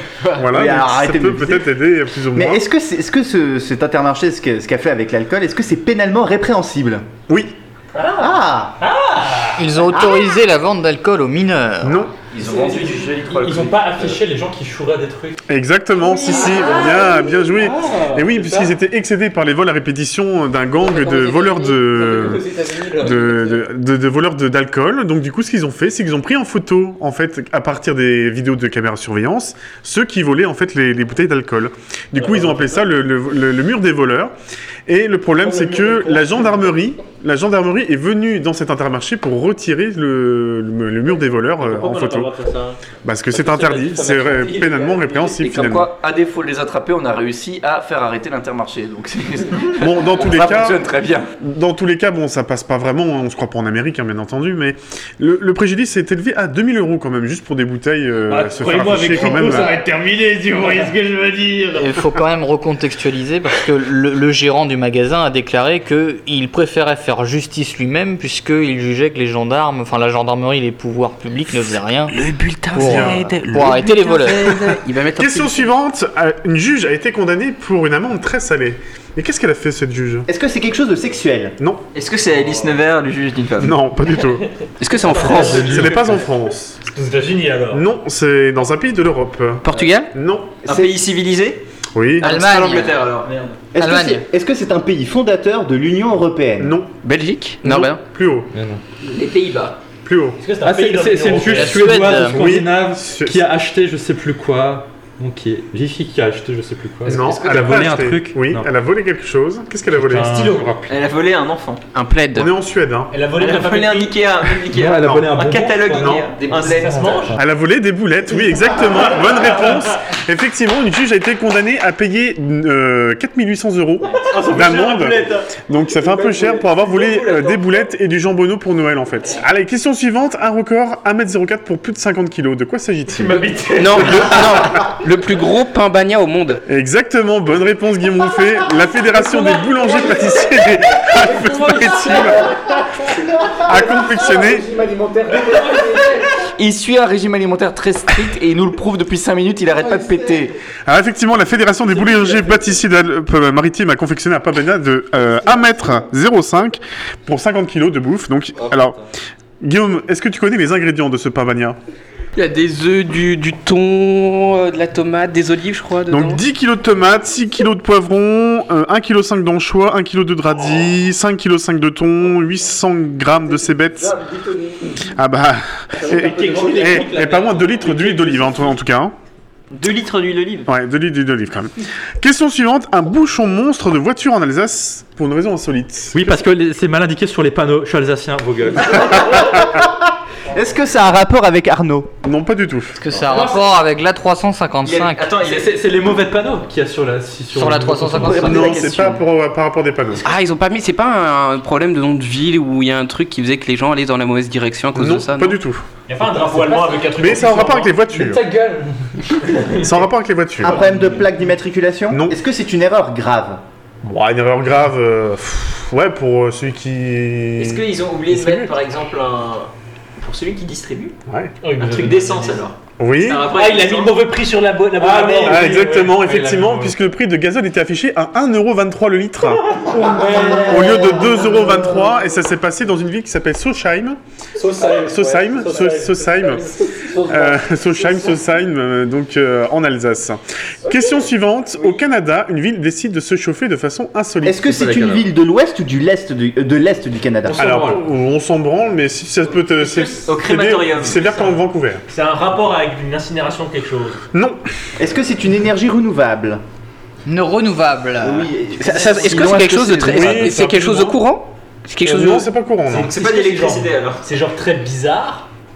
donc alors, ça arrêtez de peut me pisser. peut-être aider euh, plus ou moins. Mais est-ce que, c'est- est-ce que ce- cet intermarché, ce que- ce qu'a fait avec l'alcool, est-ce que c'est pénalement répréhensible Oui. Ah, Ils ont autorisé la vente d'alcool aux mineurs. Non. Ils ont vendu du joli Ils ont pas affiché les gens qui chouraient des trucs. Exactement, si, si, bien, bien joué. Ah, Et oui, c'est puisqu'ils ça. étaient excédés par les vols à répétition d'un gang de voleurs de, de, de- de voleurs de- d'alcool. Donc, du coup, ce qu'ils ont fait, c'est qu'ils ont pris en photo, en fait, à partir des vidéos de caméras de surveillance, ceux qui volaient, en fait, les, les bouteilles d'alcool. Du coup, ils ont appelé ça le, le- le- le mur des voleurs. Et le problème, c'est que la gendarmerie, la gendarmerie est venue dans cet intermarché pour retirer le, le- le mur des voleurs euh, en photo. Parce que c'est interdit, c'est ré- pénalement répréhensible, Et comme finalement. quoi, à défaut de les attraper, on a réussi à faire arrêter l'intermarché. Donc c'est- Bon, dans tous les ça cas, fonctionne très bien. Dans tous les cas, bon, ça passe pas vraiment. hein, On se croit pas en Amérique, hein, bien entendu, mais le, le préjudice est élevé à 2000 euros quand même, juste pour des bouteilles. euh, Bah, se faire Croyez-moi, afficher avec quand même. Rico, ça va être terminé, si vous voyez ce que je veux dire. Il faut quand même recontextualiser parce que le, le gérant du magasin a déclaré que il préférait faire justice lui-même puisqu'il jugeait que les gendarmes, enfin la gendarmerie, les pouvoirs publics ne faisaient rien. Le bulletin pour, euh, Z, pour le arrêter les bulletin voleurs. Z. Il va mettre un Question petit- suivante euh, une juge a été condamnée pour une amende très salée. Mais qu'est-ce qu'elle a fait cette juge Est-ce que c'est quelque chose de sexuel Non. Est-ce que c'est Alice Nevers, le juge d'une femme Non, pas du tout. Est-ce que c'est en France Ce n'est pas en France. C'est aux États-Unis alors. Non, c'est dans un pays de l'Europe. Portugal Non. Un pays civilisé Oui. Ah, c'est pas l'Angleterre alors. Merde. Est-ce que Allemagne. c'est est-ce que c'est un pays fondateur de l'Union européenne Non. Belgique Non, ben. Plus haut. Les Pays-Bas. Plus haut. Est-ce que c'est un Ah, pays c'est dans c'est- l'Union c'est une juge européenne suédoise ou euh, Oui. scandinave Su- qui a acheté je sais plus quoi. Donc qui est une fille qui a acheté je sais plus quoi. Non, Est-ce que elle t'as a volé un acheté. truc Oui, Non. elle a volé quelque chose. Qu'est-ce qu'elle a volé Putain. Un stylo. Elle a volé un enfant. Un plaid. On est en Suède, hein. Elle a volé Elle a la volé un Ikea. Un, meuble Ikea. Non, elle a volé un un bonbon, catalogue je crois. Ikea. Non. un Ça se set. mange Elle a volé des boulettes, oui, exactement. Bonne réponse. Effectivement, une juge a été condamnée à payer euh, 4800 euros d'amende. Donc ça fait un peu cher pour avoir volé euh, des boulettes et du jambonneau pour Noël, en fait. Allez, question suivante. Un record 1m04 pour plus de 50 kilos. De quoi s'agit-il Non, le, non, le plus gros pain bagna au monde. Exactement, bonne réponse Guillaume Rouffet. La fédération des boulangers pâtissiers des a confectionné Il suit un régime alimentaire très strict et il nous le prouve depuis 5 minutes, il arrête pas de péter. Alors Ah, effectivement, la Fédération des boulangers pâtissiers d'Alpes-Maritimes euh, a confectionné un pain bagna de euh, 1m05 pour 50 kg de bouffe. Donc, alors, Guillaume, est-ce que tu connais les ingrédients de ce pain bagna Il y a des œufs, du, du thon, euh, de la tomate, des olives, je crois. Dedans. Donc 10 kg de tomates, 6 kg de poivrons, euh, 1 kg d'anchois, 1 kg de radis, 5 kg de thon, 800 g de cébettes. Ah bah, et, et- et pas moins de 2 litres d'huile d'olive en, tout- en tout cas. hein. 2 litres d'huile d'olive. Ouais, de l'huile d'huile d'olive quand même. Question suivante, un bouchon monstre de voiture en Alsace pour une raison insolite. Oui parce que les- c'est mal indiqué sur les panneaux. Je suis alsacien, vos gueules. Est-ce que ça a un rapport avec Arnaud Non, pas du tout. Est-ce que c'est un rapport avec la 355 Attends, il C'est- est- C'est c'est les mauvais panneaux qu'il y a sur la si- Sur la le- 355. Non, c'est pas pour, euh, par rapport des panneaux. Ah, ils ont pas mis. C'est pas un problème de nom de ville où il y a un truc qui faisait que les gens allaient dans la mauvaise direction à cause Non, de ça. pas du tout. Il a pas un drapeau allemand avec un truc. hein. Mais c'est en rapport avec les Mais voitures. ta gueule C'est en rapport avec Un les voitures. problème de plaque d'immatriculation Non. Est-ce que c'est une erreur grave Bon, une erreur grave. euh, pff, ouais, pour euh, celui qui. Est-ce qu'ils ont oublié de C'est mettre mieux. par exemple un. Pour celui qui distribue Ouais. Un truc d'essence alors. Oui. Ça va pas Ah, il être a mis le d'essence. mauvais prix sur la bonne. la bonne Ah, amende. oui, Ah, exactement, ouais, effectivement, ouais. puisque le prix de gazole était affiché à 1,23€ le litre au lieu de 2,23€ et ça s'est passé dans une ville qui s'appelle Sochheim. Sausheim. Sochheim, ouais, So- Sochheim, Euh, Sochheim, Sochheim, euh, donc euh, en Alsace. Question suivante, au Canada, une ville décide de se chauffer de façon insolite. Est-ce que c'est une ville de l'ouest ou du l'est du, euh, de l'est du Canada s'en Alors, branle. on s'en branle, mais si ça peut te... c'est- Au c'est bien- crématorium. C'est vers qu'en Vancouver. C'est un rapport avec une incinération de quelque chose. Non, Est-ce que c'est une énergie renouvelable Euh, Ne renouvelable. Oui. Ça- ça- Est-ce que Sinon, c'est quelque chose de très. Oui, c'est- C'est quelque chose de courant C'est quelque chose non, de. c'est pas courant. non. C'est pas d'électricité alors. C'est genre très bizarre.